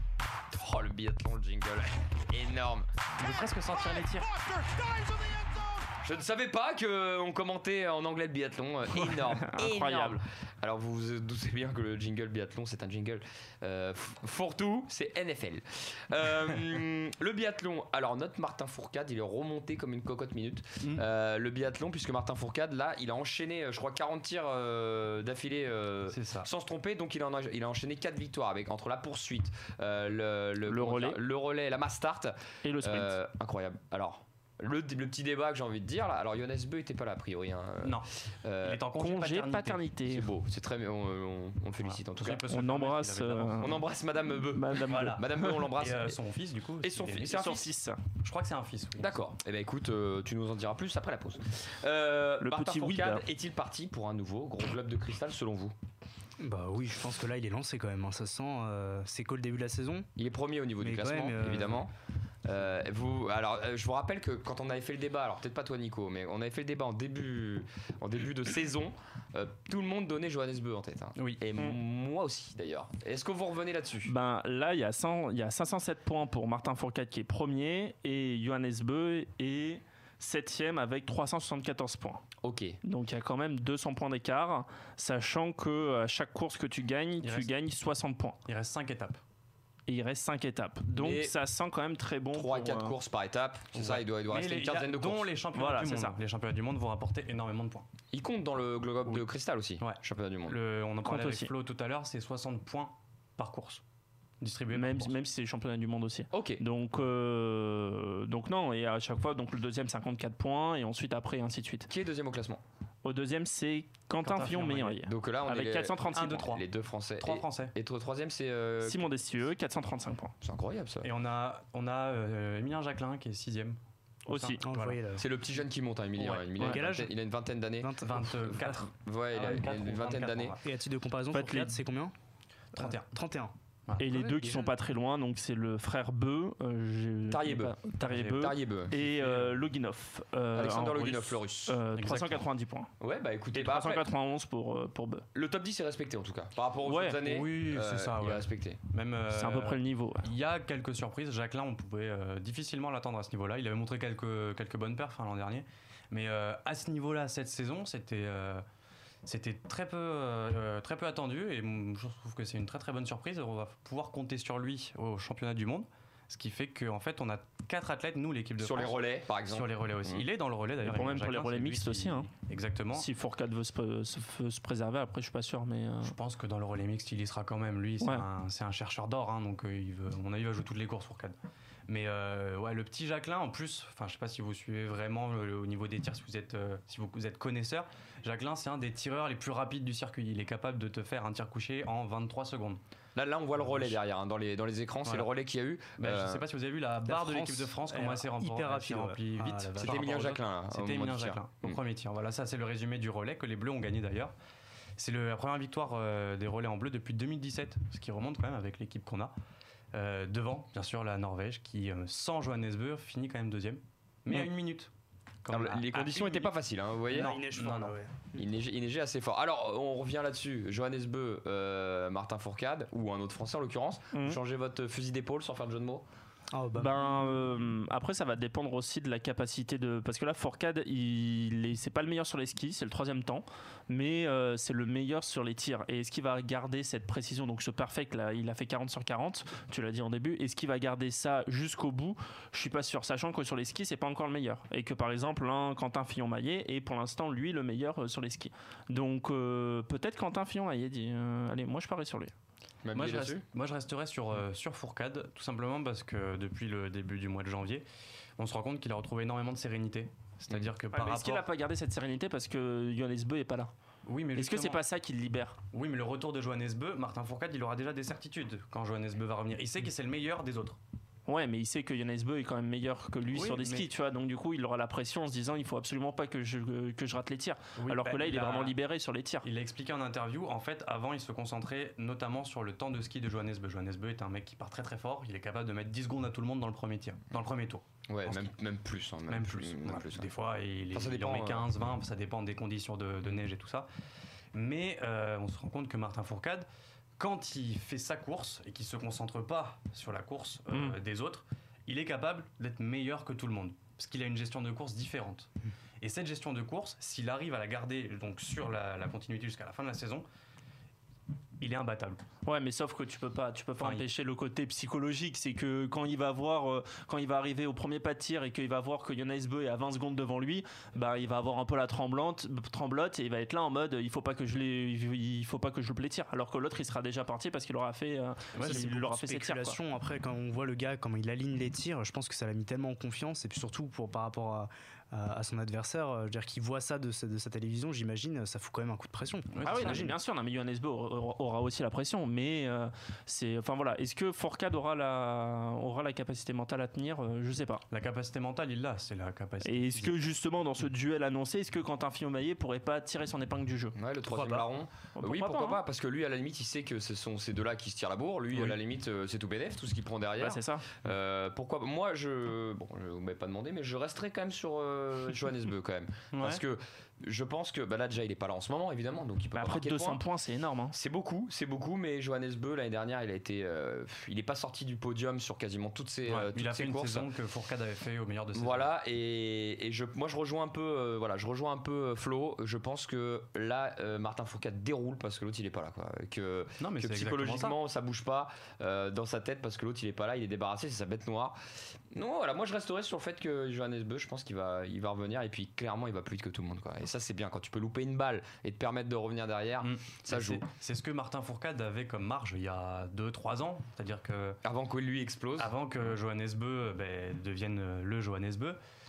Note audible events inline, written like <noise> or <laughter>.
Oh le biathlon, le jingle, <laughs> énorme. Je vais presque sortir les tirs. Je ne savais pas que euh, on commentait en anglais le biathlon. euh, Énorme, <laughs> Incroyable. énorme. Alors vous vous doutez bien que le jingle biathlon, c'est un jingle euh, f- fourre-tout, c'est NFL. Euh, le biathlon. Alors notre Martin Fourcade, il est remonté comme une cocotte minute. Mm. Euh, le biathlon, puisque Martin Fourcade, là, il a enchaîné, euh, je crois, 40 tirs euh, d'affilée. euh, C'est ça. sans se tromper, donc il en a, il a enchaîné 4 victoires avec entre la poursuite, euh, le, Le comment relais. dire, le relais, la mass start. Et le sprint. Euh, incroyable. Alors. Le, le petit débat que j'ai envie de dire là, alors Jonas Beu était pas là a priori. hein. Euh, Non. euh, Il est en congé, Congé paternité. c'est paternité. beau, c'est très on, on- on le félicite en tout cas. Parce qu'il peut se On permettre, embrasse il avait de l'avance. euh, On embrasse Madame Beu. Madame Voilà. Bah, Madame Beu, on l'embrasse. Et, euh, son fils, du coup. Et son c'est- fils. Bleu. c'est un Sur fils. 6. Je crois que c'est un fils. oui. D'accord. Eh ben écoute, euh, tu nous en diras plus après la pause. Euh, Le Martin petit oui, Fourcade est-il parti pour un nouveau gros globe de cristal selon vous Bah oui, je pense que là, il est lancé quand même. hein. Ça sent. euh, c'est quoi le début de la saison Il est premier au niveau du Mais quand classement, même, euh, évidemment. Euh, vous, alors, euh, je vous rappelle que quand on avait fait le débat, alors peut-être pas toi Nico, mais on avait fait le débat en début, en début de saison, euh, tout le monde donnait Johannes Beu en tête. hein. Oui. Et Mm. moi aussi d'ailleurs. Est-ce que vous revenez là-dessus Ben là, il y, a 100 il y a 507 points pour Martin Fourcade qui est premier et Johannes Beu est septième avec 374 points. Ok. Donc il y a quand même 200 points d'écart, sachant que à chaque course que tu gagnes, tu reste- gagnes 60 points. Il reste 5 étapes. Et il reste 5 étapes. Donc Mais- ça sent quand même très bon. 3 à pour, 4 euh, courses par étape, c'est ça, il doit, il doit hein. Mais rester les- une il y a- quinzaine de Dont courses. les championnats Voilà, du c'est monde. ça. Les championnats du monde vont rapporter énormément de points. Il compte dans le globe de cristal aussi, Ouais. championnat du monde. Le- on en Compte parlait avec aussi. Flo tout à l'heure, c'est 60 points par course. Distribué par Même, course. même si c'est les championnats du monde aussi. Ok. Donc, euh, donc non, et à chaque fois, donc le deuxième 54 points, et ensuite après, et ainsi de suite. Qui est deuxième au classement Au deuxième, c'est Quentin, Quentin fillon Fillon-Maillet. meillet Donc là, on est avec les, 436 un, deux, points. trois. les deux Français. Trois et, Français. et au troisième, c'est euh, Simon Destieux, 435 points. c'est incroyable ça. Et on a, on a euh, Emilien Jacquelin qui est 6 Aussi. Oh, vous Voilà. voyez, là. C'est le petit jeune qui monte, hein, Emilien. euh, Ouais. Emilien, il, a Ouais. Quel une âge vingtaine- il a une vingtaine d'années. 24, Ouais, il a, il a 24, une vingtaine 24, d'années. ouais. Et à titre de comparaison, En fait, pour Fiat, les- c'est combien 31. 31. Et les Ouais, deux qui déjà. sont pas très loin, donc c'est le frère Beu, euh, j'ai- Tarier Beu. Tarier Beu Tarier Beu. et euh, Loginov. euh, Alexander en Loginov, russe. le russe. Euh, 390 points. Ouais, bah écoutez, Et bah, après, 391 pour, euh, pour Beu. le top 10 est respecté en tout cas. Par rapport aux Ouais. autres années, Oui, euh, c'est ça. il est ouais. respecté. Même, euh, C'est à peu près le niveau. ouais. Il y a quelques surprises. Jacquelin, on pouvait euh, difficilement l'attendre à ce niveau-là. Il avait montré quelques, quelques bonnes perfs hein, l'an dernier. Mais euh, à ce niveau-là, cette saison, c'était. euh, c'était très peu, euh, très peu attendu et mm, je trouve que c'est une très très bonne surprise. On va pouvoir compter sur lui au championnat du monde, ce qui fait qu'en fait on a quatre athlètes nous l'équipe de Sur les France relais, par exemple. sur les relais aussi. Mhm. Il est dans le relais d'ailleurs. Et pour même Emilien pour les relais Jacquelin, c'est lui mixtes qui- aussi, hein. Exactement. Si Fourcade veut se, pe- se- veut se préserver, après je suis pas sûr, mais euh, Je pense que dans le relais mixte, il y sera quand même. Lui, c'est Ouais. un, c'est un chercheur d'or, hein, donc euh, il veut, à mon avis, il va jouer toutes les courses pour Cad. Mais euh, ouais, le petit Jacquelin, en plus, enfin, je sais pas si vous suivez vraiment le- le- au niveau des tirs, si vous êtes, euh, si vous, vous êtes connaisseur, Jacquelin, c'est un des tireurs les plus rapides du circuit. Il est capable de te faire un tir couché en 23 secondes. Là, là, on voit le relais derrière, hein, dans, les, dans les écrans, c'est Voilà. le relais qu'il y a eu. Bah, Euh, Je sais pas si vous avez vu la barre de France, l'équipe de France, comment elle elle s'est est remplie. hyper elle s'est rapide, ouais. remplie Ah, vite. la vache. par C'était rapport Emilien aux autres. Jacquelin, là. Ah, au C'était moment Emilien du tir. Jacquelin, au Mm. premier tir. Voilà, ça c'est le résumé du relais que les Bleus ont gagné d'ailleurs. C'est le- la première victoire euh, des relais en bleu depuis 2017, ce qui remonte quand même avec l'équipe qu'on a. Euh, devant, bien sûr, la Norvège qui, euh, sans Johannes Beur, finit quand même deuxième, mais à Mm. une minute. Quand Alors, même, à- les à conditions une n'étaient pas minute. faciles, hein, vous voyez. Ah, Non, il neige non, fort, non. là, ouais. Il neigeait, il neigeait assez fort. Alors, on revient là-dessus. Johannes Beu, euh, Martin Fourcade, ou un autre Français en l'occurrence. Mhm. Vous changez votre fusil d'épaule sans faire de jeu de mots. Ah, bah, Ben euh, après ça va dépendre aussi de la capacité de parce que là Fourcade il est c'est pas le meilleur sur les skis c'est le troisième temps mais euh, c'est le meilleur sur les tirs et est-ce qu'il va garder cette précision donc ce perfect là il a fait 40 sur 40 tu l'as dit en début est-ce qu'il va garder ça jusqu'au bout je suis pas sûr sachant que sur les skis c'est pas encore le meilleur et que par exemple un Quentin Fillon Maillet est pour l'instant lui le meilleur euh, sur les skis donc euh, peut-être Quentin Fillon Maillet dit euh, allez moi je parie sur lui Même Moi il est je, reste- là-dessus. moi, je resterai sur, euh, sur Fourcade, tout simplement parce que depuis le début du mois de janvier, on se rend compte qu'il a retrouvé énormément de sérénité. C'est-à-dire que par Mais est-ce qu'il a rapport. pas gardé cette sérénité parce que Johannes Beu est pas là Oui, mais est-ce que c'est justement- pas ça qui le libère Oui, mais le retour de Johannes Beu, Martin Fourcade, il aura déjà des certitudes quand Johannes Beu va revenir. Il sait que c'est le meilleur des autres. Ouais, mais il sait que Yannis Beu est quand même meilleur que lui Oui, sur des mais- skis, tu vois. Donc du coup, il aura la pression en se disant, il faut absolument pas que je, que je rate les tirs. Oui, Alors bah, que là, il, est a- vraiment libéré sur les tirs. Il l'a expliqué en interview. En fait, avant, il se concentrait notamment sur le temps de ski de Johannes Beu. Johannes Beu est un mec qui part très très fort. Il est capable de mettre 10 secondes à tout le monde dans le premier tir, dans le premier tour. Ouais, pense même, même plus. hein, même, Même plus. même voilà. plus, hein. Des fois, il, est- Enfin, ça il en dépend, met euh, 15, 20. Ça dépend des conditions de, de neige et tout ça. Mais euh, on se rend compte que Martin Fourcade, quand il fait sa course et qu'il se concentre pas sur la course euh, Mm. des autres, il est capable d'être meilleur que tout le monde. Parce qu'il a une gestion de course différente. Hmm. Et cette gestion de course, s'il arrive à la garder donc sur la, la continuité jusqu'à la fin de la saison, il est imbattable. Ouais, mais sauf que tu peux pas, tu peux pas Enfin, il- empêcher le côté psychologique. C'est que quand il va voir, euh, quand il va arriver au premier pas de tir et qu'il va voir que Yannis Beu est à 20 secondes devant lui, bah il va avoir un peu la tremblante, tremblote et il va être là en mode, il faut pas que je les, il faut pas que je le plaie tir. Alors que l'autre, il sera déjà parti parce qu'il aura fait, euh, Ouais, il c'est aura de fait ses tirs. quoi. spéculation. Après, quand on voit le gars, comment il aligne les tirs, je pense que ça l'a mis tellement en confiance. Et puis surtout, pour, par rapport à, à- à son adversaire, euh, je veux dire qu'il voit ça de sa, de sa télévision, j'imagine, ça fout quand même un coup de pression. Ah oui, non, mais j'imagine. bien sûr, non, mais Johannes Beu aura aura aussi la pression, mais euh, c'est, enfin voilà, est-ce que Fourcade aura la, aura la capacité mentale à tenir Euh, Je sais pas. La capacité mentale, il l'a. C'est la capacité. Et est-ce que justement dans ce duel annoncé, est-ce que Quentin Fillon-Maillet pourrait pas tirer son épingle du jeu Ouais, le troisième pas larron. Oh, oui, pourquoi hein pas, Parce que lui, à la limite, il sait que ce sont ces deux-là qui se tirent la bourre. Lui, à Oui. la limite, euh, c'est tout bénéf, tout ce qu'il prend derrière. Bah, c'est ça. Euh, pourquoi Moi, je. Bon, je vous m'avez pas demandé, mais je resterai quand même sur euh, Johannes Beu quand même. Parce que je pense que. Bah, là, déjà, il est pas là en ce moment, évidemment, donc il peut Bah, pas après marquer de 200 points. points, c'est énorme. hein. C'est beaucoup, c'est beaucoup, mais Johannes Beu l'année dernière, il a été, euh, il n'est pas sorti du podium sur quasiment toutes ses, Ouais, euh, toutes il a ses fait une courses. saison que Fourcade avait fait au meilleur de ses Voilà et, et je, moi je rejoins un peu euh, voilà je rejoins un peu euh, Flo je pense que là euh, Martin Fourcade déroule parce que l'autre il est pas là quoi que, Non, mais que c'est exactement ça. psychologiquement ça. bouge pas euh, dans sa tête parce que l'autre il est pas là il est débarrassé c'est sa bête noire non voilà moi je resterai sur le fait que Johannes Beu je pense qu'il va il va revenir et puis clairement il va plus vite que tout le monde quoi et ça c'est bien quand tu peux louper une balle et te permettre de revenir derrière Mm. ça Et joue c'est- C'est ce que Martin Fourcade avait comme marge il y a 2-3 ans. C'est-à-dire que avant que lui explose avant que Johannes Beu euh, ben, devienne euh, le Johannes Beu,